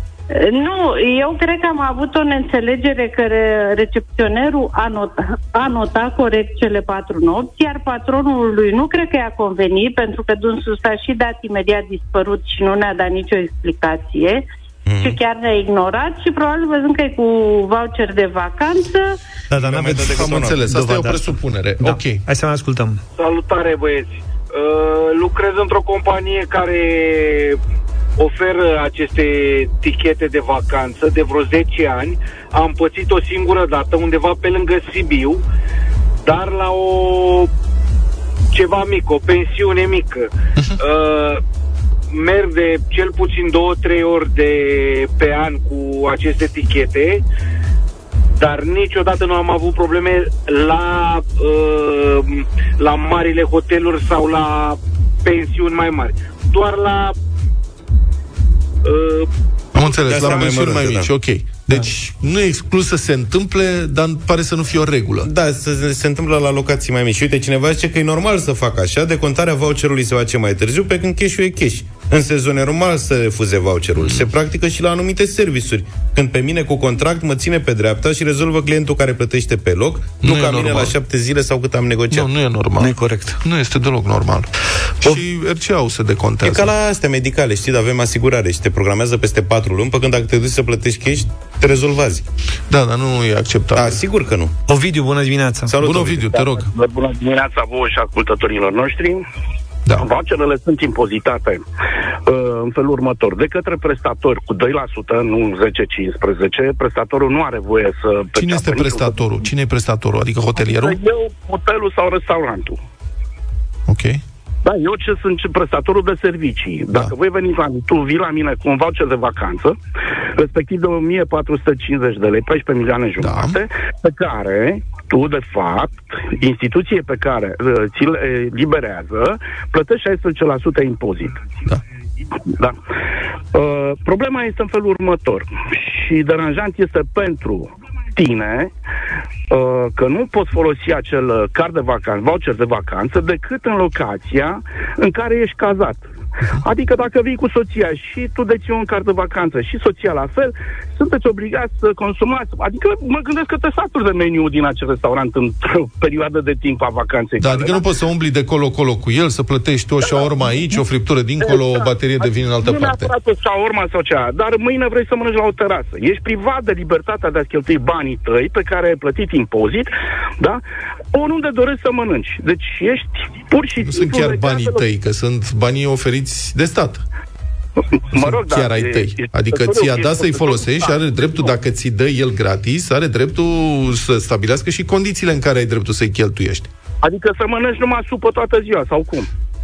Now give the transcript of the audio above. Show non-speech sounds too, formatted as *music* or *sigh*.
Nu, eu cred că am avut o neînțelegere că re- recepționerul a notat, a notat corect cele patru nopți, iar patronul lui nu cred că i-a convenit, pentru că dânsul s-a și dat imediat dispărut și nu ne-a dat nicio explicație mm-hmm. și chiar ne-a ignorat și probabil văzând că e cu voucher de vacanță, Da, dar n-aveți Am înțeles, asta e o presupunere. Da. Ok. Hai să mai ascultăm. Salutare, băieți! Uh, lucrez într-o companie care oferă aceste tichete de vacanță de vreo 10 ani. Am pățit o singură dată undeva pe lângă Sibiu, dar la o ceva mic, o pensiune mică. Uh, merg de cel puțin două, trei ori de pe an cu aceste etichete dar niciodată nu am avut probleme la, uh, la marile hoteluri sau la pensiuni mai mari. Doar la uh, Am înțeles, De asta la mai pensiuni mai mărunte, mici, da. ok. Deci nu e exclus să se întâmple, dar pare să nu fie o regulă. Da, se, se întâmplă la locații mai mici. Uite, cineva zice că e normal să facă așa, decontarea voucherului se face mai târziu, pe când cash-ul e cash. Însă e normal să refuze voucherul. Se practică și la anumite servisuri. Când pe mine cu contract mă ține pe dreapta și rezolvă clientul care plătește pe loc, nu, Nu e ca mine normal. la șapte zile sau cât am negociat. Nu, nu e normal. Nu e corect. Nu este deloc normal. Și RCA-ul se E decontează. ca la astea medicale, știi, avem asigurare și te programează peste patru luni, pe când dacă te duci să plătești cash, te rezolvați. Da, dar nu e acceptabil. Da, sigur că nu. Ovidiu, bună dimineața! Salut, Bună, Ovidiu, te rog. Bună dimineața vouă și ascultătorilor noștri. Da. Voucherele sunt impozitate uh, în felul următor. De către prestatori cu 2%, nu 10-15%, prestatorul nu are voie să... Cine perceapă este niciun- prestatorul? Cine e prestatorul? Adică hotelierul? Eu, hotelul sau restaurantul. Ok. Da, eu ce sunt ce prestatorul de servicii. Da. Dacă voi veni la tu vii la mine cu un voucher de vacanță, respectiv de 1450 de lei, 14 milioane jumate, pe care tu, de fapt, instituție pe care uh, ți-l uh, liberează, plătești 16% impozit. Da. Da. Uh, problema este în felul următor și deranjant este pentru tine uh, că nu poți folosi acel uh, card de vacanță, voucher de vacanță, decât în locația în care ești cazat. Adică dacă vii cu soția și tu deții un card de vacanță și soția la fel, sunteți obligați să consumați. Adică mă gândesc că te saturi de meniu din acel restaurant într-o *laughs* perioadă de timp a vacanței. Da, tale, adică nu poți să umbli de colo-colo cu el, să plătești o șaorma aici, o friptură dincolo, o baterie de vin în altă nu parte. neapărat o șaorma sau cea, dar mâine vrei să mănânci la o terasă. Ești privat de libertatea de a cheltui banii tăi pe care ai plătit impozit, da? Oriunde dorești să mănânci. Deci ești pur și Nu sunt simplu chiar legat banii de- tăi, că sunt banii oferiți de stat. Nu Mă rog, sunt chiar da, ai e- tăi. e- Adică e- ți-a e- dat să-i e- folosești și are dreptul, dacă ți dă el gratis, are dreptul să stabilească și condițiile în care ai dreptul să-i cheltuiești. Adică să mănânci numai supă toată ziua, sau cum?